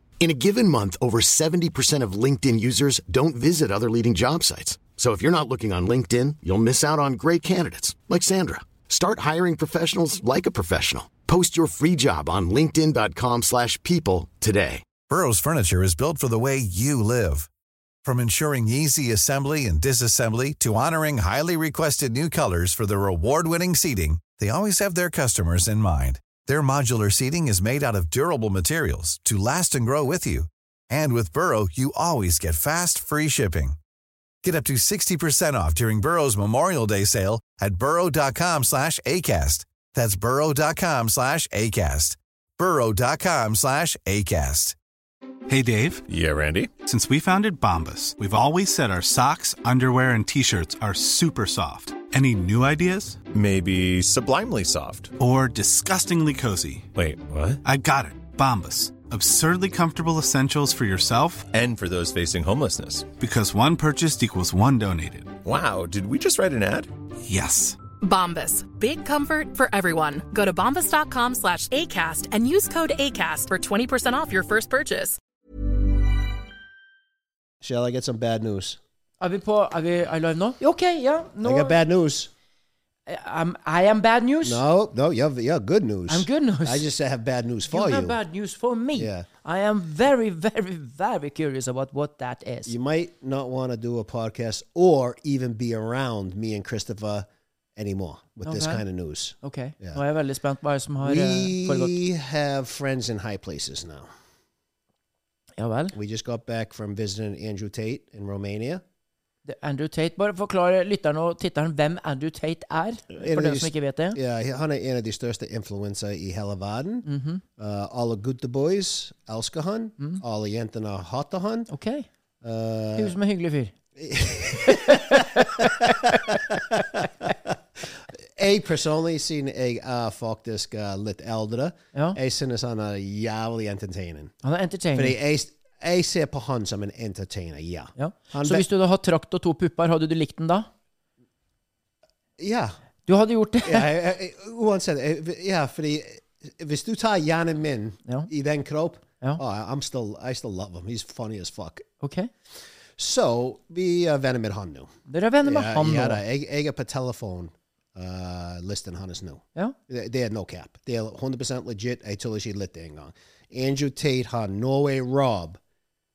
In a given month, over 70% of LinkedIn users don't visit other leading job sites. So if you're not looking on LinkedIn, you'll miss out on great candidates like Sandra. Start hiring professionals like a professional. Post your free job on linkedin.com/people today. Burrow's furniture is built for the way you live. From ensuring easy assembly and disassembly to honoring highly requested new colors for their award-winning seating, they always have their customers in mind. Their modular seating is made out of durable materials to last and grow with you. And with Burrow, you always get fast, free shipping. Get up to 60% off during Burrow's Memorial Day sale at burrow.com slash ACAST. That's burrow.com slash ACAST. burrow.com slash ACAST. Hey Dave, Yeah, Randy. since we founded Bombus, we've always said our socks, underwear, and t-shirts are super soft. Any new ideas? Maybe sublimely soft. Or disgustingly cozy? Wait, what? I got it. Bombus. Absurdly comfortable essentials for yourself And for those facing homelessness. because one purchased equals one donated. Wow, did we just write an ad? Yes. Bombas. Big comfort for everyone. Go to bombas.com slash ACAST and use code ACAST for 20% off your first purchase. Shall I get some bad news? Er vi på Er vi er live nå? Ok, ja. Nå, I got bad news. I'm, I am bad news? No, no, you have, you have good news. I'm good news. I just have bad news for you. have bad news for me. Yeah. I am very, very, very curious about what that is. You might not want to do a podcast or even be around me and Christopher anymore with this Okay. kind of news. Ok, Ja. nå er jeg veldig spent på hva som har eh, foregått. We have friends in high places now. Ja vel. We just got back from visiting Andrew Tate in Romania. Er Andrew Tate. Bare forklar lytteren og titteren hvem Andrew Tate er, for de som ikke vet det. Ja, han er en av de største influenser i hele verden. Mhm. Uh, alle gutta boys elsker han. Alle jentene hater han. Ok. Uh, Høres ut som en hyggelig fyr. jeg personlig, siden jeg er faktisk uh, litt eldre, Ja. jeg synes han er jævlig entertaining. Han er entertaining. Fordi jeg, jeg ser på han som en entertainer, ja. Ja. Han Så be- hvis du hadde hatt trakt og to pupper, hadde du likt den da? Ja. Du hadde gjort det? ja jeg, jeg, uansett. jeg- Ja, fordi hvis du tar hjernen min Ja. i den kropp, Ja. oh, I'm still, I still love him. He's funny as fuck. Ok. Så vi er venner med han nå. Dere er venner med Ja, han ja, nå? da, jeg, jeg er på telefon uh, listen hans nå. Ja. Det, det er no cap. Det er 100% legit. Jeg tuller ikke litt engang. Andrew Tate har Norway Rob